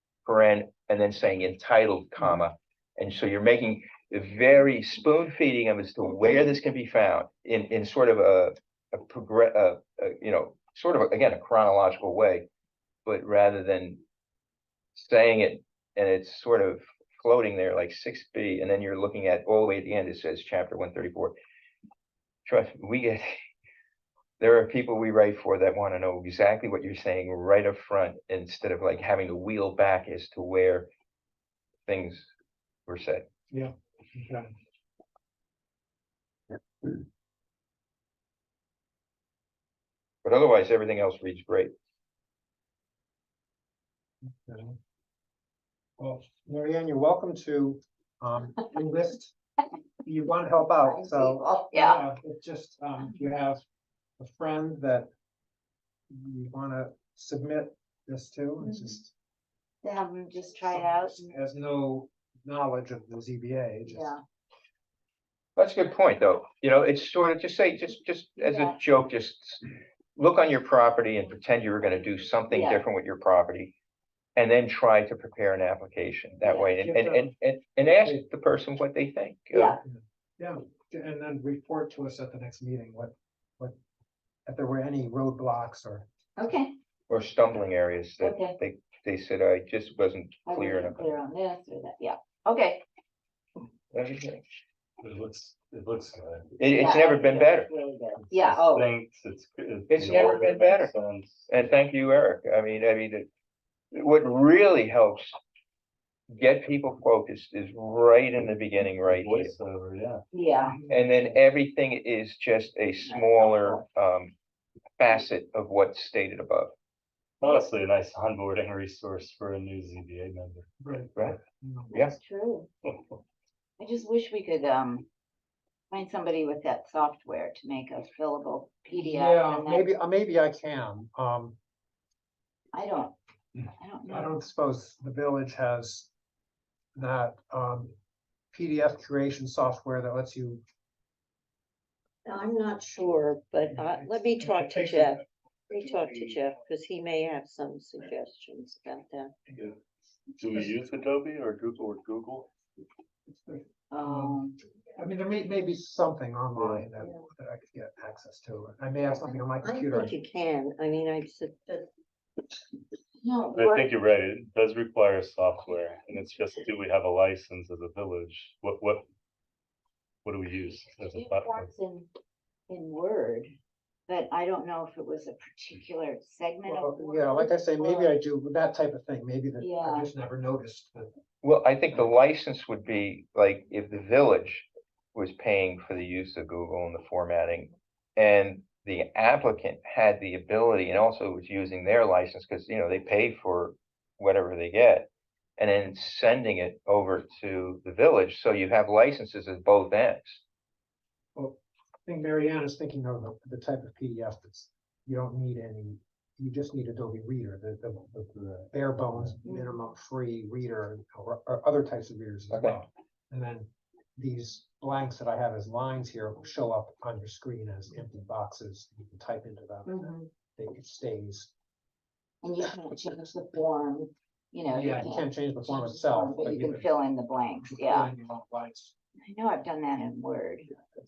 paren and then saying entitled, comma. And so you're making very spoon feeding them as to where this can be found in, in sort of a, a progress, uh, uh, you know, sort of, again, a chronological way. But rather than saying it and it's sort of floating there like six B and then you're looking at all the way at the end, it says chapter one thirty-four. Trust, me, we get, there are people we write for that want to know exactly what you're saying right up front instead of like having to wheel back as to where things were said. Okay. But otherwise, everything else reads great. Okay. Well, Mary Ann, you're welcome to um enlist. You want to help out, so. Yeah, It's just, um, if you have a friend that you want to submit this to, it's Mhm. just. to have them just try it out. and- Has no knowledge of the ZBA, just. Yeah, That's a good point, though. You know, it's sort of just say, just, just as a Yeah. joke, just look on your property and pretend you were gonna do something Yeah. different with your property. And then try to prepare an application that Yeah. way and, Give and, them- and, and, and ask the person what they think. uh, yeah, And then report to us at the next meeting, what, what, if there were any roadblocks or. okay, Or stumbling areas that okay. they, they said, I just wasn't I clear wasn't enough. Clear on this or that, yeah, okay. Everything. It looks, it looks good. It, it's Yeah, never I been think better. that's really good. Yeah, oh, Thanks, it's. good. It's You know, never been it better. makes sense. And thank you, Eric. I mean, I mean, it- what really helps get people focused is right in the beginning, right here. Voiceover, yeah. yeah, And then everything is just a smaller um facet of what's stated above. Honestly, a nice onboarding resource for a new ZBA member. Right. Right. No. Yeah. that's true. I just wish we could, um, find somebody with that software to make a fillable PDF. Yeah, and then- maybe, uh, maybe I can, um, I don't, I don't I know. don't suppose the village has that, um, PDF creation software that lets you. I'm not sure, but uh, let me talk to Jeff. Let me talk to Jeff, because he may have some suggestions about that. Do we use Adobe or Google or Google? Um, I mean, there may, may be something online that, that I could get access to. I may have something on my I computer. think you can, I mean, I said, no, I we're- think you're right, it does require software, and it's just, do we have a license as a village? What, what? What do we use as a It platform? works in, in Word, but I don't know if it was a particular segment of. Well, Yeah, like I say, maybe I do with that type of thing, maybe that Yeah. I just never noticed. that- Well, I think the license would be like if the village was paying for the use of Google and the formatting. And the applicant had the ability and also was using their license because, you know, they pay for whatever they get. And then sending it over to the village. So you have licenses at both ends. Well, I think Marianne is thinking of the- the type of PDF that's, you don't need any, you just need Adobe Reader, the, the, the- the bare bones Mm-hmm. minimum free reader or, or other types of readers as Okay. well. And then these blanks that I have as lines here will show up on your screen as empty boxes. You can type into them and then Mhm. they- it stays. And you can't change the form, you know. Yeah, you can't change the form change the itself. But you can fill in the blanks, yeah. fill in your own blanks. I know I've done that in Word It,